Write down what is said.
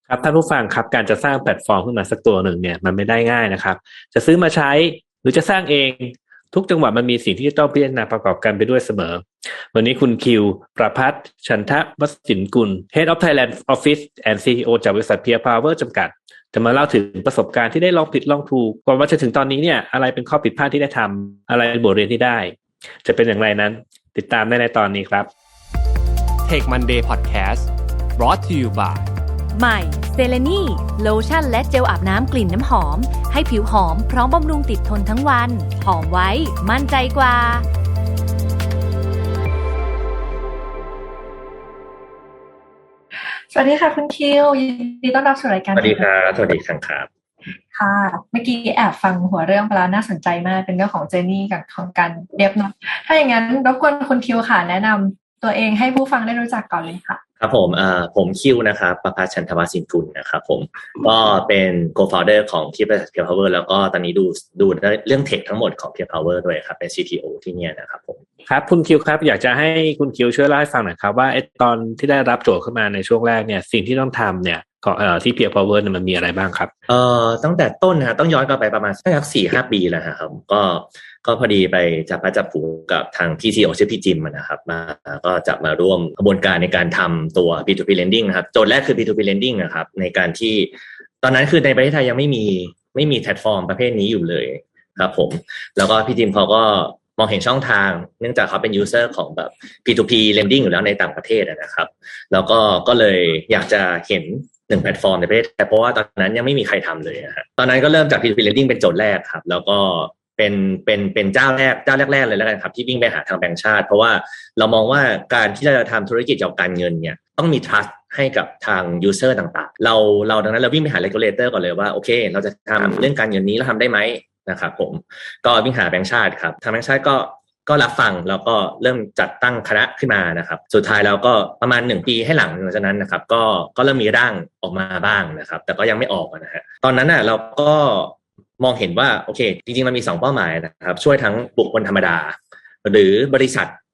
ครับท่านผู้ฟังครับการจะสร้างแพลตฟอร์มขึ้นมาสักตัวหนึ่งเนี่ยมันไม่ได้ง่ายนะครับ จะซื้อมาใช้หรือจะสร้างเอง ทุกจังหวะมันมีสิ่งที่จะต้องพิจารณาประกอบกันไปด้วยเสมอ วันนี้คุณคิว ประพัฒชันทะวสินกุล Head of Thailand Office and CEO จากบริษัท Peer Power จำกัด จะมาเล่าถึงประสบการณ์ที่ได้ลองผิดลองถูกก่อนว่าจะถึงตอนนี้เนี่ยอะไรเป็นข้อผิดพลาดที่ได้ทำอะไรเป็นบทเรียนที่ได้ จะเป็นอย่างไรนั้น ติดตามได้ในตอนนี้ครับ Take Monday Podcast brought to you by ใหม่เซเลนีโลชั่นและเจลอาบน้ำกลิ่นน้ำหอม ให้ผิวหอมพร้อมบำรุงติดทนทั้งวัน หอมไว้ มั่นใจกว่า สวัสดีค่ะคุณคิวยินดีต้อนรับสู่รายการสวัสดีครับสวัสดีครับค่ะ เมื่อกี้แอบฟังหัวเรื่องไปแล้วน่าสนใจมากเป็นเรื่องของเจนี่กับของการเดฟเนาะถ้าอย่างนั้นรบกวนคุณคิวค่ะ แนะนำ ตัวเองให้ผู้ฟังได้รู้จักก่อนเลยค่ะ ครับผมอ่าผมคิวนะครับประภาชันทวสินกุลนะครับผมก็เป็น co-founder ของที่บริษัท Peer Power แล้วก็ตอนนี้ดูดูเรื่องเทคทั้งหมดของ Peer Power ด้วยครับ เป็น CTO ที่เนี่ยนะครับผมครับคุณคิวครับ อยากจะให้คุณคิวช่วยเล่าให้ฟังหน่อยครับ ว่าไอ้ตอนที่ได้รับโจทย์ขึ้นมาในช่วงแรกเนี่ยสิ่งที่ต้องทำเนี่ยก็เอ่อที่ Peer Power เนี่ยมันมีอะไรบ้างครับเอ่อตั้งแต่ต้นนะฮะต้องย้อนกลับไปประมาณสักสี่ห้าปีแล้วฮะครับก็ ก็พอดีไปจับพระจับผูกับทางพี่ซีโอชื่อพี่จิมนะครับมาก็จะมาร่วมกระบวนการในการทำตัว P2P lending นะครับโจทย์แรกคือ P2P lending นะครับ ในการที่ตอนนั้นคือในประเทศไทยยังไม่มีไม่มีแพลตฟอร์มประเภทนี้อยู่เลยครับผม แล้วก็พี่จิมเขาก็มองเห็นช่องทาง เนื่องจากเขาเป็นยูเซอร์ของแบบ P2P lending อยู่แล้วในต่างประเทศนะครับ แล้วก็ก็เลยอยากจะเห็นหนึ่งแพลตฟอร์มในประเทศแต่เพราะว่าตอนนั้นยังไม่มีใครทำเลยอะฮะตอนนั้นก็เริ่มจาก P2P lending เป็นโจทย์แรกครับ แล้วก็ เป็นเป็นเป็นเจ้าแรกเจ้าแรก ๆ เลยแล้วกันครับ ที่วิ่งไปหาทางแบงก์ชาติ เพราะว่าเรามองว่าการที่เราจะทำธุรกิจเกี่ยวกับการเงินเนี่ยต้องมี trust ให้กับทาง user ต่างๆ เราเราดังนั้นเราวิ่งไปหา regulator ก่อนเลยว่าโอเค เราจะทำเรื่องการเงินนี้เราทำได้ไหมนะครับผมก็วิ่งหาแบงก์ชาติครับทางแบงก์ชาติก็ก็รับฟังแล้วก็เริ่มจัดตั้งคณะขึ้นมานะครับ สุดท้ายแล้วก็ประมาณหนึ่งปีให้หลังจากนั้นนะครับ ก็ก็เริ่มมีร่างออกมาบ้างนะครับ แต่ก็ยังไม่ออกนะฮะตอนนั้นน่ะเราก็ มองเห็นว่าโอเค จริงๆ มันมีสองเป้าหมายนะครับ ช่วยทั้งบุคคลธรรมดา หรือบริษัท